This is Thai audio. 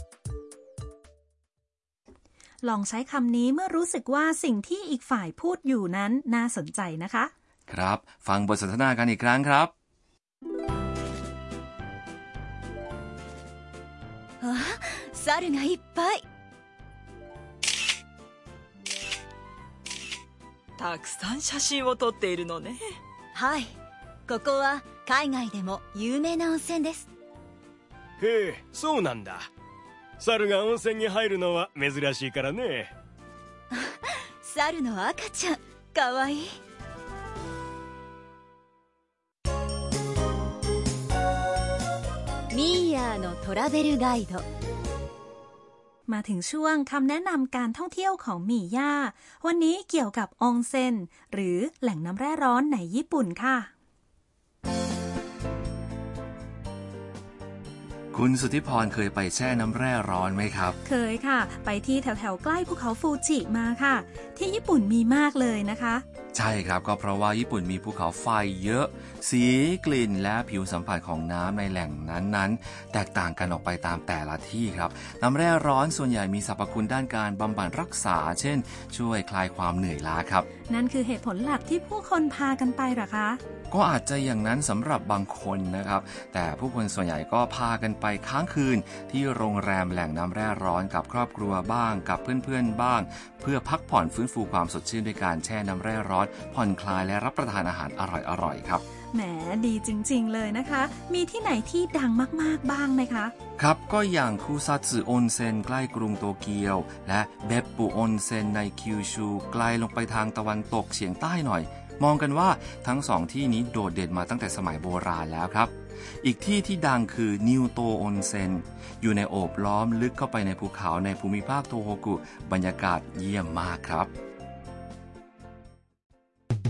ลองใช้คำนี้เมื่อรู้สึกว่าสิ่งที่อีกฝ่ายพูดอยู่นั้นน่าสนใจนะคะ ครับ ฟังบทสนทนากันอีกครั้งครับ 猿がいっぱいたくさん写真を撮っているのねはいここは海外でも有名な温泉ですへえそうなんだ猿が温泉に入るのは珍しいからね猿の赤ちゃんかわいいミーヤーのトラベルガイド มาถึงช่วงคำแนะนำการท่องเที่ยวของหมี่ย่า วันนี้เกี่ยวกับองเซนหรือแหล่งน้ำแร่ร้อนในญี่ปุ่นค่ะ คุณสุทธิพรเคยไปแช่น้ำแร่ร้อนไหมครับ เคยค่ะ ไปที่แถวแถวๆใกล้ภูเขาฟูจิมาค่ะ ที่ญี่ปุ่นมีมากเลยนะคะ ใช่ครับก็เพราะว่าญี่ปุ่นมีภูเขาไฟเยอะ สีกลิ่นและผิวสัมผัสของน้ำในแหล่งนั้นๆ แตกต่างกันออกไปตามแต่ละที่ครับ น้ำแร่ร้อนส่วนใหญ่มีสรรพคุณด้านการบำบัดรักษา เช่น ช่วยคลายความเหนื่อยล้าครับ นั่นคือเหตุผลหลักที่ผู้คนพากันไปเหรอคะ ก็อาจจะอย่างนั้นสำหรับบางคนนะครับ แต่ผู้คนส่วนใหญ่ก็พากันไปค้างคืน ที่โรงแรมแหล่งน้ำแร่ร้อนกับครอบครัวบ้างกับเพื่อนๆบ้าง เพื่อพักผ่อนฟื้นฟูความสดชื่นด้วยการแช่น้ำแร่ร้อน ผ่อนคลายและรับประทานอาหารอร่อยๆครับ แหมดีจริง ๆ เลยนะคะ มีที่ไหนที่ดังมากๆบ้างไหมคะ ครับ ก็อย่างคูซาตสึออนเซ็นใกล้กรุงโตเกียว และเบปปุออนเซ็นในคิวชูไกลลงไปทางตะวันตกเฉียงใต้หน่อย มองกันว่าทั้งสองที่นี้โดดเด่นมาตั้งแต่สมัยโบราณแล้วครับ อีกที่ที่ดังคือนิวโตออนเซ็นอยู่ในโอบล้อมลึกเข้าไปในภูเขาในภูมิภาคโทโฮกุ บรรยากาศเยี่ยมมากครับ